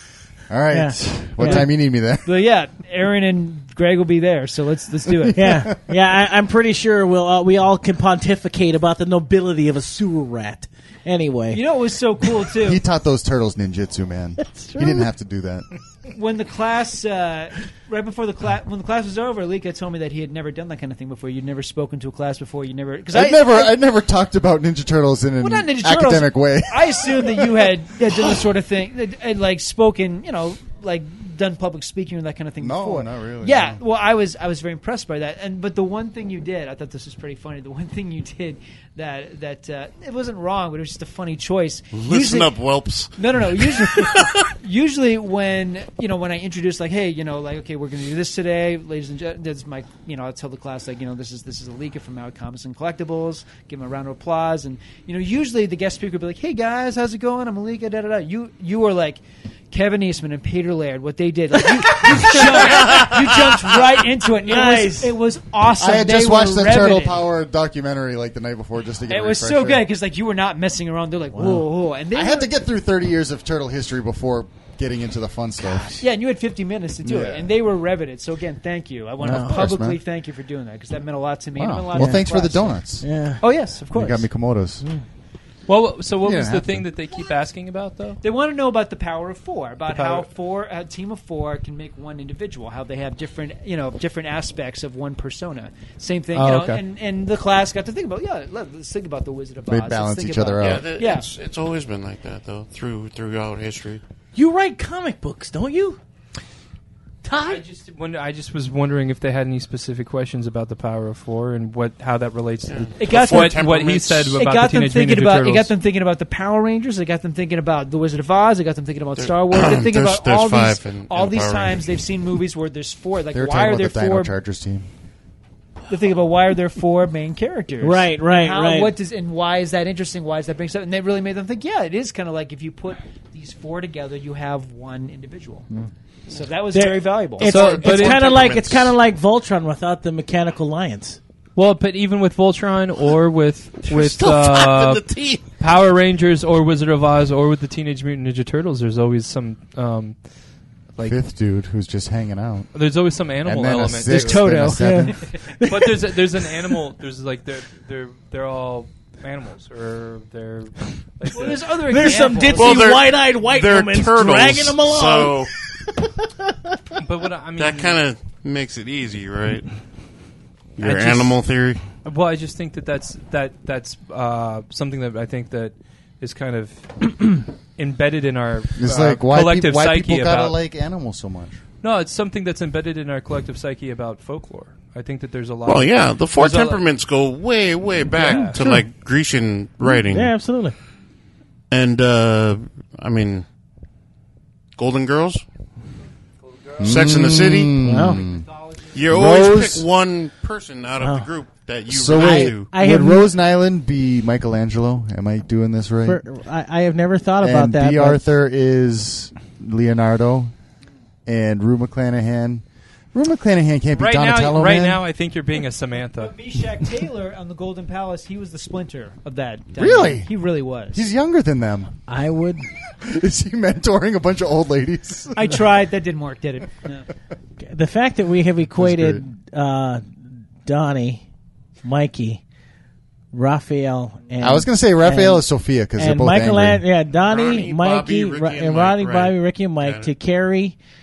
right, Yeah. what Yeah. time you need me there?" Well, yeah, Aaron and Greg will be there, so let's let's do it. Yeah, yeah. I, I'm pretty sure we'll uh, we all can pontificate about the nobility of a sewer rat. Anyway, You know what was so cool too? He taught those turtles ninjutsu, man. He didn't have to do that. when the class uh, right before the class when the class was over, Lika told me that he had never done that kind of thing before. You'd never spoken to a class before. You never because I, never, I, never talked about Ninja Turtles in an well, not Ninja Turtles. academic way. I assumed that you had, had done this sort of thing, had, had, like spoken, you know, like done public speaking or that kind of thing No, before. not really, Yeah, no. well, I was I was very impressed by that. And but the one thing you did, I thought this was pretty funny. The one thing you did that that uh, it wasn't wrong, but it was just a funny choice. Listen Usually- up, whelps. no, no, no. Usually, usually when you know when I introduce like, hey, you know, like okay, we're going to do this today, ladies and gentlemen. That's my, you know, I tell the class like, you know, this is this is Alika from Out Comics and Collectibles. Give them a round of applause, and you know, usually the guest speaker will be like, hey guys, how's it going? I'm Alika. Da da da. You you are like. Kevin Eastman and Peter Laird, what they did, like you, you, jumped, you jumped right into it. Nice. It was, it was awesome. I had They just were watched the Turtle riveted. Power documentary like the night before just to get. It a was so refresher. good because like you were not messing around. They're like, whoa, whoa, and they I had were- to get through 30 years of turtle history before getting into the fun stuff. Yeah, and you had 50 minutes to do Yeah. it, and they were riveted. So again, thank you. I want Of to course, publicly man. thank you for doing that because that meant a lot to me. and it meant a Wow. lot Well, to thanks for the class. donuts. yeah. Oh yes, of You course. got me Komodos. Well, so what Yeah, was the have thing to. that they keep asking about though? They want to know about the power of four, about The power- how four a team of four can make one individual, how they have different you know different aspects of one persona. Same thing, Oh, you know, okay. and, and the class got to think about yeah, let- let's think about the Wizard of They Oz. balance let's think each other about- out. Yeah, th- Yeah. It's, it's always been like that though, through throughout history. You write comic books, don't you? I Ty? just wonder, I just was wondering if they had any specific questions about the Power of Four and what how that relates to the, It got what, them- what he said about It got the them Teenage Mutant thinking Ninja about. Turtles. It got them thinking about the Power Rangers. It got them thinking about the Wizard of Oz. It got them thinking about Star Wars. They're thinking there's- about all there's these five in- all in these Power times Rangers. they've seen movies where there's four. Like They were why talking are there about the Dino four? Chargers team. They're thinking about why are there four main characters? Right, right, How, right. What does and why is that interesting? Why is that brings up? And that really made them think. Yeah, it is kind of like if you put these four together, you have one individual. So that was They're- very valuable. It's, So, but it- kind of like it's kind of like Voltron without the mechanical lions. well, but even with Voltron or with with Still uh, top of the team. Power Rangers or Wizard of Oz or with the Teenage Mutant Ninja Turtles, there's always some um, like Fifth dude who's just hanging out. there's always some animal And then a element. sixth, then a seventh. but there's a, there's an animal. There's like they're they're they're all animals or they're like well, the- there's other There's some ditzy, examples. Well, they're- wide-eyed white They're woman turtles, dragging them along. so but what I I mean that kind of makes it easy, right? Your just- animal theory. Well, I just think that that's that that's uh, something that I think that is kind of embedded in our It's uh, like why, collective peop- why psyche people about gotta like animals so much. no, it's something that's embedded in our collective psyche about folklore. I think that there's a lot. Well, yeah, the four There's uh, a lot- temperaments go way, way back to like Grecian writing, Yeah, absolutely. and uh, I mean, Golden Girls, Sex in the City. Mm. You always Rose. pick one person out of the group that you So relate wait, to. I would have- Rose Nyland be Michelangelo? Am I doing this right? For- I, I have never thought about and that. B. but- Arthur is Leonardo, and Rue McClanahan. Rue McClanahan can't be right Donatello. now, right man. now, I think you're being a Samantha. Meshach Taylor on the Golden Palace, he was the splinter of that. Really? He really was. he's younger than them. I would. Is he mentoring a bunch of old ladies? I tried. That didn't work, did it? No. The fact that we have equated uh, Donnie, Mikey, Raphael, and I was going to say Raphael and- is Sophia because they're and both Michael angry. yeah, Donnie, Ronnie, Mikey, Bobby, Ricky, Ra- and and Mike, Ronnie, right. Bobby, Ricky, and Mike Got to it. Carrie,